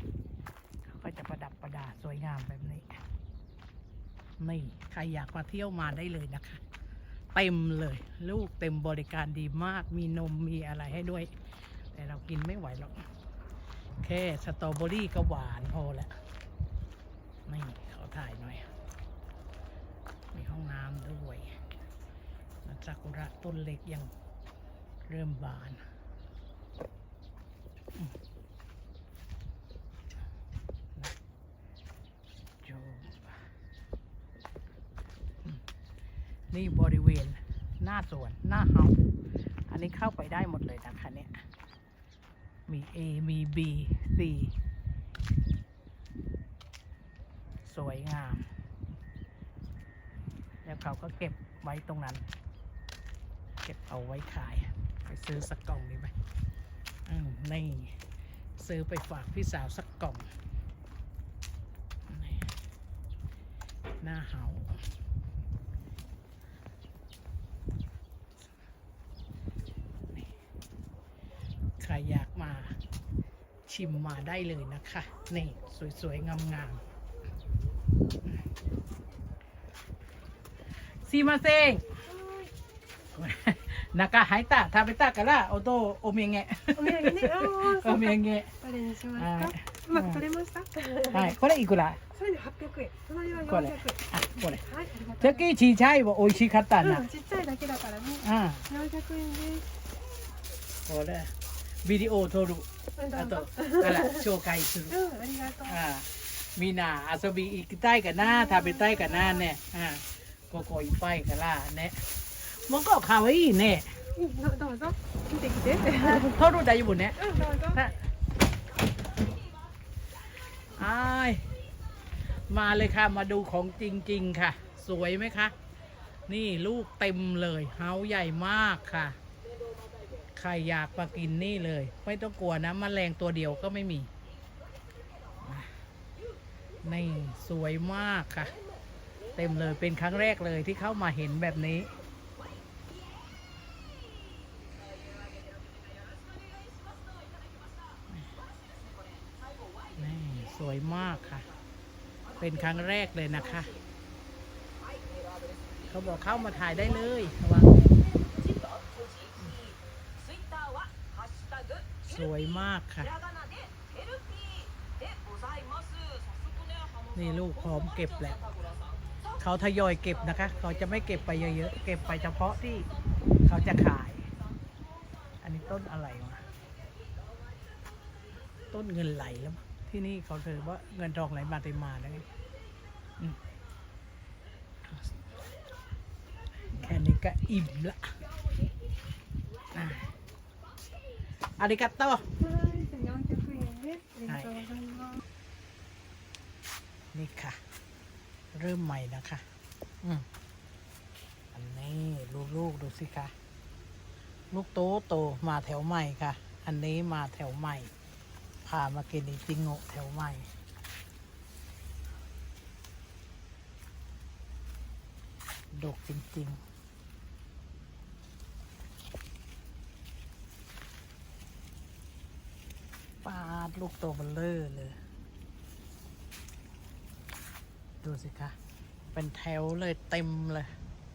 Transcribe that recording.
ามแบบนี้นี่ใครอยากมาเที่ยวมาได้เลยนะคะ เต็มเลย ลูกเต็มบริการดีมาก มีนมมีอะไรให้ด้วย แต่เรากินไม่ไหวหรอกแค่สตรอเบอรี่ก็หวานพอแล้วนี่ขอถ่ายหน่อย มีห้องน้ำด้วยซากุระต้นเล็กยังเริ่มบานอืมโจมอืม นี่บริเวณหน้าสวนหน้าเฮาอันนี้เข้าไปได้หมดเลยนะคะเนี่ย มี A มี B C สวยงาม แล้วเขาก็เก็บไว้ตรงนั้น เก็บเอาไว้ขาย ไปซื้อสักกล่องดีไหมอืมนี่ซื้อไปฝากพี่สาวสักกล่องหน้าเฮานี่ใค รอยากมาชิมมาได้เลยนะคะ นี่ สวย ๆ งามๆซีมาเซง中入った食べたからおとお土産お土産ねお土産どれにしますか、はい、うまく取れました、はい、これいくらそれで8 0円隣は4 0これあこれはいさっきちっちゃいは美味しかったな、うん、ちっちゃいだけだからね、うん、4 0円ですこれ วิดีโอโทรุあとから紹介するあみんな遊び行きたいかな食べたいかなねあここいっぱいからねมันก็かわいいねどうぞ来て来てโทรุได้อยู่ねอายมาเลยค่ะมาดูของจริง ๆ ค่ะ สวยไหมคะ นี่ลูกเต็มเลยเฮาใหญ่มากค่ะ ใครอยากมากินนี่เลย ไม่ต้องกลัวนะมแมลงตัวเดียวก็ไม่มีนี่สวยมากค่ะ เต็มเลยเป็นครั้งแรกเลยที่เข้ามาเห็นแบบนี้ นี่สวยมากค่ะ เป็นครั้งแรกเลยนะคะ เขาบอกเข้ามาถ่ายได้เลยวัง สวยมากค่ะ นี่ลูกพร้อมเก็บแหล้วเขาทยอยเก็บนะคะ เขาจะไม่เก็บไปเยอะๆ เก็บไปเฉพาะที่เขาจะขาย อันนี้ต้นอะไรวะ ต้นเงินไหลแล้วที่นี่เขาถือว่าเงินทองไหลมาเต็มมาแล้วแค่นี้ก็อิ่มละ อาริกาโตนี่ค่ะ เริ่มใหม่นะคะ อืมอันนี้ลูกๆดูสิคะลูกโตโตมาแถวใหม่ค่ะ อันนี้มาแถวใหม่พามากินจริงโงแถวใหม่ดกจริง ๆ ลูกโตเบลเลอร์เลย ดูสิคะ เป็นแถวเลยเต็มเลย